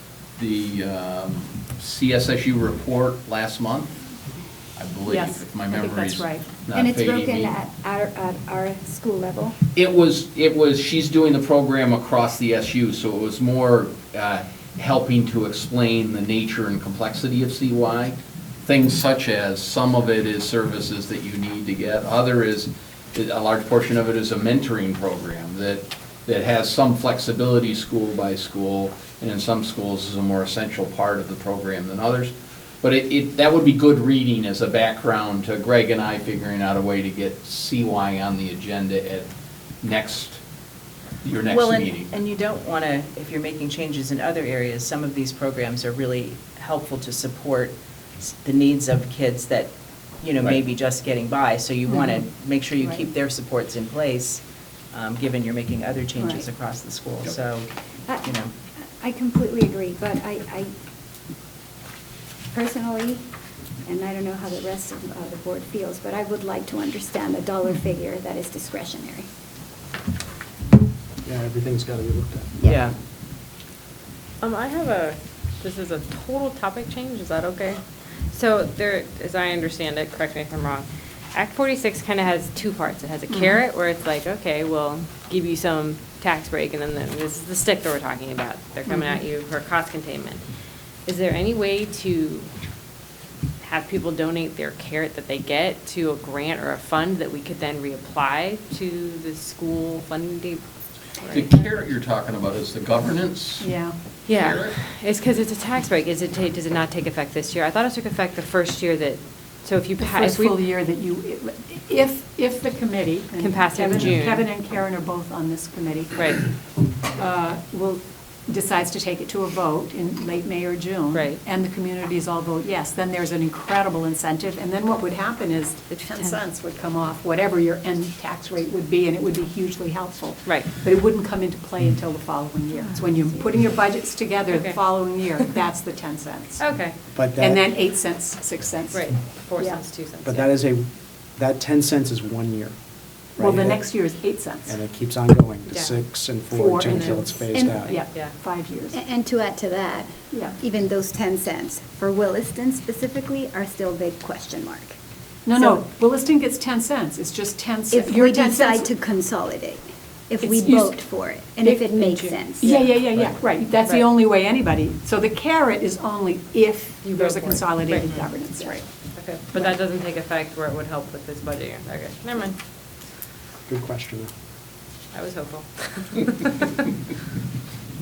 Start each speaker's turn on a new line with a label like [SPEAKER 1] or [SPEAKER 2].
[SPEAKER 1] the um, CSSU report last month, I believe,
[SPEAKER 2] Yes,
[SPEAKER 1] if my
[SPEAKER 2] I think
[SPEAKER 1] memory's
[SPEAKER 2] that's
[SPEAKER 1] not
[SPEAKER 2] right.
[SPEAKER 3] And it's
[SPEAKER 1] fading
[SPEAKER 3] broken
[SPEAKER 1] me.
[SPEAKER 3] at our, at our school level.
[SPEAKER 1] It was, it was, she's doing the program across the SU, so it was more uh, helping to explain the nature and complexity of CY. Things such as, some of it is services that you need to get, other is, a large portion of it is a mentoring program that, that has some flexibility school by school, and in some schools is a more essential part of the program than others. But it, it, that would be good reading as a background to Greg and I figuring out a way to get CY on the agenda at next, your next
[SPEAKER 4] Well, and-
[SPEAKER 1] meeting.
[SPEAKER 4] And you don't want to, if you're making changes in other areas, some of these programs are really helpful to support s- the needs of kids that, you know, may
[SPEAKER 1] Right.
[SPEAKER 4] be just getting by. So you want to
[SPEAKER 3] Mhm.
[SPEAKER 4] make sure you
[SPEAKER 3] Right.
[SPEAKER 4] keep their supports in place, um, given you're making other
[SPEAKER 3] Right.
[SPEAKER 4] changes across the school.
[SPEAKER 1] Yep.
[SPEAKER 4] So,
[SPEAKER 3] I-
[SPEAKER 4] you know.
[SPEAKER 3] I completely agree, but I, I personally, and I don't know how the rest of uh, the board feels, but I would like to understand the dollar
[SPEAKER 4] Mm-hmm.
[SPEAKER 3] figure that is discretionary.
[SPEAKER 5] Yeah, everything's got to be looked at.
[SPEAKER 3] Yeah.
[SPEAKER 4] Yeah.
[SPEAKER 2] Um, I have a, this is a total topic change, is that okay? So there, as I understand it, correct me if I'm wrong, Act forty-six kind of has two parts. It has a
[SPEAKER 3] Mhm.
[SPEAKER 2] carrot where it's like, okay, we'll give you some tax break, and then the- this is the stick that we're talking about. They're coming at
[SPEAKER 3] Mhm.
[SPEAKER 2] you for cost containment. Is there any way to have people donate their carrot that they get to a grant or a fund that we could then reapply to the school funding?
[SPEAKER 1] The carrot you're talking about is the governance?
[SPEAKER 2] Yeah. Yeah,
[SPEAKER 1] Carrot?
[SPEAKER 2] it's because it's a tax break, is it, ta- does it not take effect this year? I thought it took effect the first year that, so if you
[SPEAKER 6] The
[SPEAKER 2] pass.
[SPEAKER 6] first full year that you, if, if the committee. and
[SPEAKER 2] Can pass it in
[SPEAKER 6] Kevin-
[SPEAKER 2] June.
[SPEAKER 6] Kevin and Karen are both on this committee.
[SPEAKER 2] Right,
[SPEAKER 6] uh, Will, decides to take it to a vote in late May or June.
[SPEAKER 2] Right.
[SPEAKER 6] And the communities all vote yes, then there's an incredible incentive. And then what would happen is the 10
[SPEAKER 2] Ten.
[SPEAKER 6] cents would come off, whatever your end tax rate would be, and it would be hugely helpful.
[SPEAKER 2] Right.
[SPEAKER 6] But it wouldn't come into play until the following year. It's when you're putting your budgets together
[SPEAKER 2] Okay.
[SPEAKER 6] the following year, that's the 10 cents.
[SPEAKER 2] okay,
[SPEAKER 5] But
[SPEAKER 6] And then
[SPEAKER 5] that,
[SPEAKER 6] 8 cents, 6 cents.
[SPEAKER 2] right, four
[SPEAKER 3] Yeah.
[SPEAKER 2] cents, two cents.
[SPEAKER 5] but
[SPEAKER 2] yeah.
[SPEAKER 5] that is a, that 10 cents is one year.
[SPEAKER 6] Well,
[SPEAKER 5] right?
[SPEAKER 6] the
[SPEAKER 5] And it-
[SPEAKER 6] next year is 8 cents.
[SPEAKER 5] And it keeps on going to
[SPEAKER 2] Yeah.
[SPEAKER 5] six and
[SPEAKER 6] Four
[SPEAKER 5] four two
[SPEAKER 6] and
[SPEAKER 5] until
[SPEAKER 6] then-
[SPEAKER 5] it's phased
[SPEAKER 3] and-
[SPEAKER 5] out.
[SPEAKER 6] Yeah,
[SPEAKER 2] Yeah.
[SPEAKER 6] five years.
[SPEAKER 3] A- And to add to that,
[SPEAKER 6] Yeah.
[SPEAKER 3] even those 10 cents for Williston specifically are still big question mark.
[SPEAKER 6] No,
[SPEAKER 3] So
[SPEAKER 6] no, Williston gets 10 cents, it's just 10 cents.
[SPEAKER 3] If we decide to consolidate, if we
[SPEAKER 6] It's- you s-
[SPEAKER 3] vote for it, and if it makes sense.
[SPEAKER 6] Yeah, yeah, yeah, yeah, right, that's the
[SPEAKER 2] Right.
[SPEAKER 6] only way anybody, so the carrot is only if
[SPEAKER 2] You
[SPEAKER 6] there's
[SPEAKER 2] vote
[SPEAKER 6] a
[SPEAKER 2] for it.
[SPEAKER 6] consolidated
[SPEAKER 2] Right.
[SPEAKER 6] governance,
[SPEAKER 3] Yeah.
[SPEAKER 6] right.
[SPEAKER 2] Okay, but that doesn't take effect where it would help with this budget year, okay, never mind,
[SPEAKER 5] Good question.
[SPEAKER 2] I was hopeful.